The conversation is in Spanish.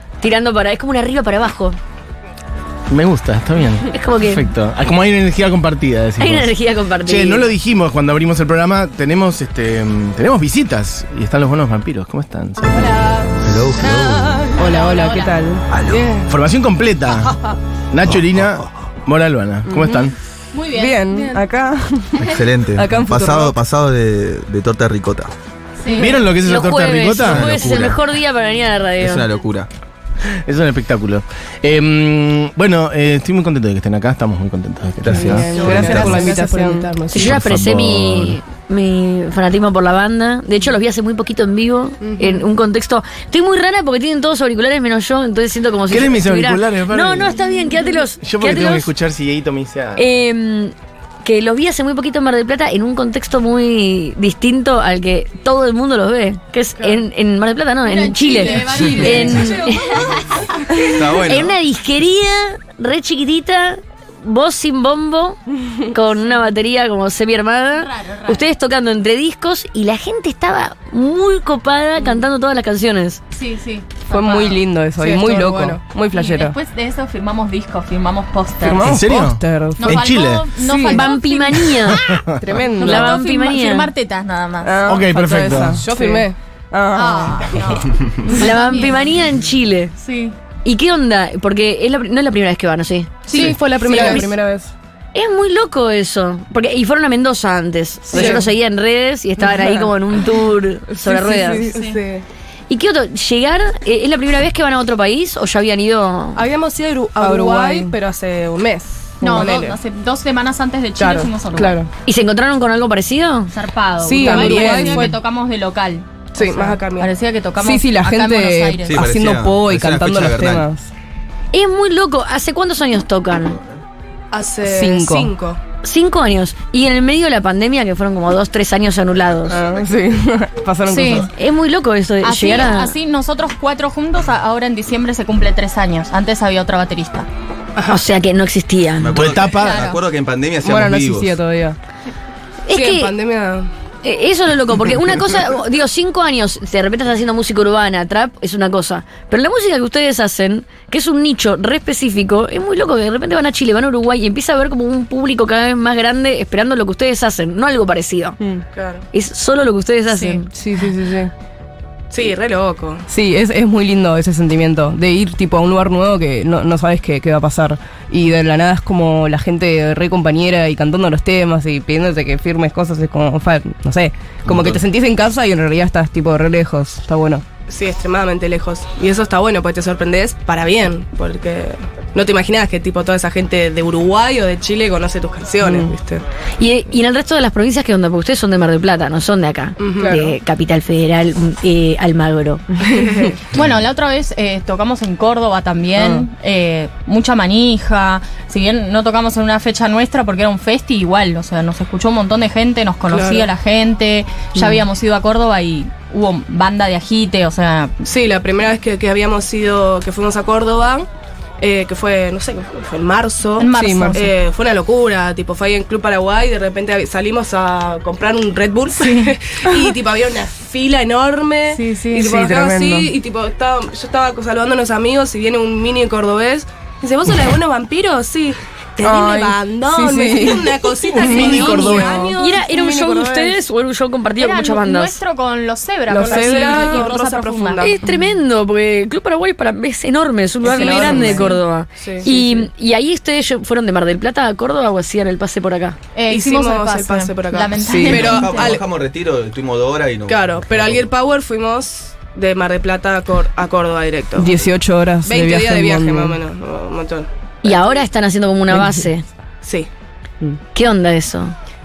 tirando para. Es como un arriba para abajo. Me gusta, está bien. Es como que- Perfecto. Ah, Como hay una energía compartida, decimos. Hay una energía compartida. Che, no lo dijimos cuando abrimos el programa, tenemos este mm, tenemos visitas y están los buenos vampiros. ¿Cómo están? Hola, hola, ¿qué tal? Formación completa. Nacho Irina, Mora Luana. ¿Cómo están? Muy bien. Bien, acá. Excelente. Acá en pasado, Futurock. pasado de, de torta de ricota. Sí. ¿Vieron lo que es esa Los torta de jueves, los ricota? jueves es el Locura. mejor día para venir a la radio. Es una locura. Es un espectáculo. Em, bueno, eh, estoy muy contento de que estén acá, estamos muy contentos de que estén Gracias. acá. Bien, gracias por la Gracias por invitación. invitarnos. Sí, yo ya Por expresé favor. mi, mi fanatismo por la banda. De hecho, los vi hace muy poquito en vivo, en un contexto. Estoy muy rara porque tienen todos auriculares menos yo, entonces siento como si. ¿Querés yo mis estuviera- auriculares, Barbie? No, no, está bien, quédatelos. Yo porque tengo que quédatelos. escuchar si Edito me dice. ah, Eh, que los vi hace muy poquito en Mar del Plata en un contexto muy distinto al que todo el mundo los ve, que es en, en Mar del Plata, no, Era en Chile. Chile. En- Está En una disquería re chiquitita, voz sin bombo, con una batería como semi armada. Ustedes tocando entre discos y la gente estaba muy copada cantando todas las canciones. Sí, sí. Fue muy lindo eso, Sí, y muy estuvo loco, bueno. muy Y flashero. Oh, después de eso firmamos discos, firmamos póster. Firmamos ¿En serio? pósters, Nos En faltó- Chile. Nos Sí. faltó firmar- Vampimanía. tremendo. nos La faltó vampi firma- manía. firmar tetas nada más. Ah, Ok, faltó perfecto. esa. Yo Sí. firmé. Ah. Ah, no. la vampimanía en Chile. Sí. ¿Y qué onda? Porque es la pri- no es la primera vez que van, ¿o sí? Sí, fue la primera, Sí, la sí. primera vez. Es muy loco eso. Porque, y fueron a Mendoza antes. Porque Sí. Yo lo seguía en redes y estaban ahí como en un tour sobre Sí, sí, ruedas. sí, Sí. sí. ¿Y qué otro? ¿Llegar? eh, ¿Es la primera vez que van a otro país o ya habían ido? Habíamos ido a Uru- a A Uruguay. Uruguay, pero hace un mes. No, ponele. dos, hace dos semanas antes de Chile claro, fuimos a Uruguay. claro. ¿Y se encontraron con algo parecido? Zarpado. Sí, Uruguay también. parecía Fue- que tocamos de local. Sí, más acá mira. Parecía que tocamos Sí, sí, la acá en Buenos gente Aires. Sí, haciendo parecía- po y parecía una cantando fecha los vernal. temas. Es muy loco. ¿Hace cuántos años tocan? Hace Cinco. cinco. Cinco años. Y en el medio de la pandemia, que fueron como dos, tres años anulados. Ah, sí, pasaron Sí. cosas. Es muy loco eso de Así, llegar a. así nosotros cuatro juntos, a- ahora en diciembre se cumple tres años. Antes había otra baterista. O sea que no existían. Me Tu acuerdo, etapa. me acuerdo que en pandemia hacíamos Bueno, no vivos. existía todavía. Es sí, en que pandemia. eh, eso es lo loco, porque una cosa, oh, digo, cinco años, de repente estás haciendo música urbana, trap, es una cosa. Pero la música que ustedes hacen, que es un nicho re específico, es muy loco que de repente van a Chile, van a Uruguay y empieza a haber como un público cada vez más grande esperando lo que ustedes hacen, no algo parecido. Claro. Es solo lo que ustedes hacen. Sí, sí, sí, sí. Sí, re loco. Sí, es, es muy lindo ese sentimiento de ir tipo a un lugar nuevo que no, no sabes qué, qué va a pasar. Y de la nada es como la gente re compañera y cantando los temas y pidiéndote que firmes cosas. Es como, fa, no sé, como que te sentís en casa y en realidad estás tipo re lejos. Está bueno. Sí, extremadamente lejos. Y eso está bueno, porque te sorprendes para bien, porque no te imaginabas que tipo toda esa gente de Uruguay o de Chile conoce tus canciones, Mm. ¿viste? Y, y en el resto de las provincias, ¿qué onda? Porque ustedes son de Mar del Plata, no son de acá. Ujú. De Capital Federal, mm, eh, Almagro. Bueno, la otra vez eh, tocamos en Córdoba también, Ah. eh, mucha manija, si bien no tocamos en una fecha nuestra porque era un festi igual, o sea, nos escuchó un montón de gente, nos conocía Claro. Mm. la gente, ya habíamos ido a Córdoba y hubo banda de agite, o sea, Sí, la primera vez que, que habíamos ido, que fuimos a Córdoba, eh, que fue, no sé, fue en marzo. en marzo. Sí, marzo. Eh, fue una locura, tipo, fue ahí en Club Paraguay, de repente salimos a comprar un Red Bull y tipo había una fila enorme. Sí, sí. y, tipo, Sí, acá tremendo. así, y tipo, estaba- yo estaba saludando a unos amigos y viene un mini cordobés. y Dice, ¿vos sos la de buenos vampiros? Sí. Terrible Ay, bandón, sí, me sí. hiciste una cosita Un así, mini unos cordobés. años, ¿Y era, era un mini show de cordobés. ustedes o era un show compartido Era con muchas nu- bandas? nuestro con los Zebra, Los con Zebra Brasil y con Rosa Profunda. Es tremendo, porque Club Paraguay para es enorme, es un lugar Es muy enorme, grande de sí. Córdoba. Sí, y, sí, y ahí ustedes lle- fueron de Mar del Plata a Córdoba o hacían el pase por acá. Eh, Hicimos el pase por acá. lamentablemente. Sí, pero- Bajamos, Ale- bajamos retiro, estuvimos dos horas y no. Claro, pero al Gear Power fuimos de Mar de Plata a, Cor- a Córdoba directo. 18 horas. 20 de viaje días de en viaje más Bondi. o menos, un montón. Y ahora están haciendo como una base. Sí. ¿Qué onda eso?